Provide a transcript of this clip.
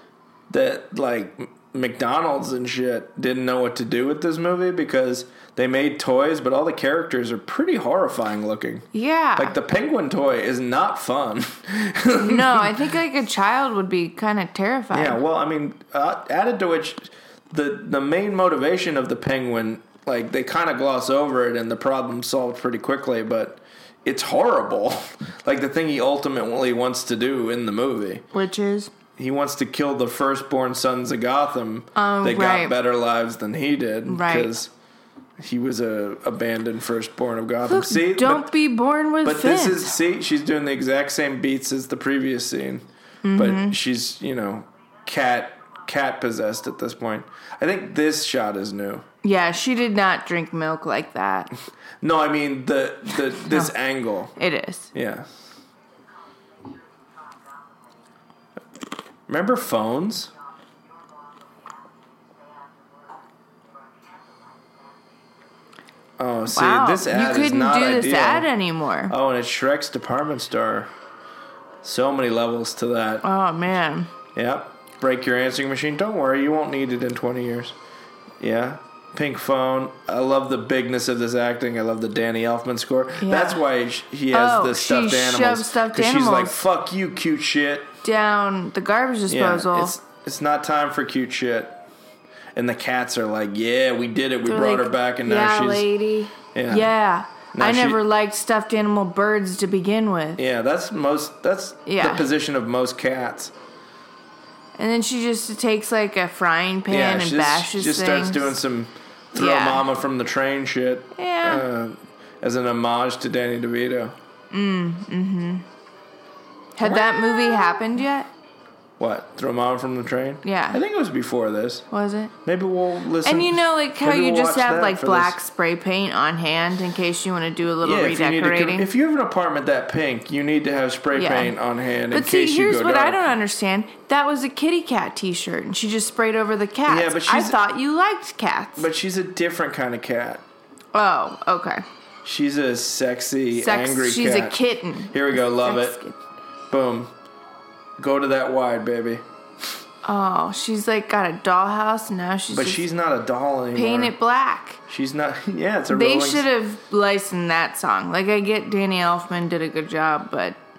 that like McDonald's and shit didn't know what to do with this movie because they made toys, but all the characters are pretty horrifying looking. Yeah. Like the penguin toy is not fun. no, I think like a child would be kind of terrified. yeah. Well, I mean, uh, added to which the the main motivation of the penguin, like they kind of gloss over it, and the problem solved pretty quickly, but. It's horrible. like the thing he ultimately wants to do in the movie. Which is he wants to kill the firstborn sons of Gotham Oh, that right. got better lives than he did Right. because he was a abandoned firstborn of Gotham. look. see, don't but, be born with but fins. this is see, she's doing the exact same beats as the previous scene, Mm-hmm. but she's you know cat cat possessed at this point. I think this shot is new. yeah, she did not drink milk like that. No, I mean the the this angle. It is. Yeah. Remember phones? Oh, see, wow. this ad you couldn't do this ad anymore. Oh, and it's Shreck's department store. So many levels to that. Oh man. Yep. Break your answering machine. Don't worry, you won't need it in twenty years. Yeah. Pink phone. I love the bigness of this acting. I love the Danny Elfman score. Yeah. That's why he has oh, the stuffed animals. Stuffed animals. She's like, "Fuck you, cute shit." Down the garbage Yeah, disposal. it's it's not time for cute shit. And the cats are like, "Yeah, we did it. We They're brought like, her back, and yeah, now she's a lady. Yeah. Yeah. Now I she- never liked stuffed animal birds to begin with. yeah." That's most. That's Yeah. the position of most cats. And then she just takes like a frying pan Yeah, and just, bashes just things. starts doing some throw Yeah. mama from the train shit. Yeah. Uh, as an homage to Danny DeVito. Had that movie happened yet? What? Throw mama from the train? Yeah. I think it was before this. Was it? Maybe we'll listen. And you know, like how maybe you we'll just watch have that like for black this. spray paint on hand in case you want to do a little Yeah, if you, need to, redecorating. if you have an apartment that pink, you need to have spray Yeah. paint on hand in but see, case you here's go what dark. I don't understand. That was a kitty cat T-shirt, and she just sprayed over the cats. Yeah, but I she's- thought you liked cats. But she's a different kind of cat. oh, okay. She's a sexy, Sex. angry she's cat. a kitten. Here we go. Love Sex it. kitten. Boom. Go to that wide, baby. Oh, she's like got a dollhouse, now she's But she's not a doll anymore. paint it black. She's not. Yeah, it's a They Rolling- should have licensed that song. Like I get Danny Elfman did a good job, but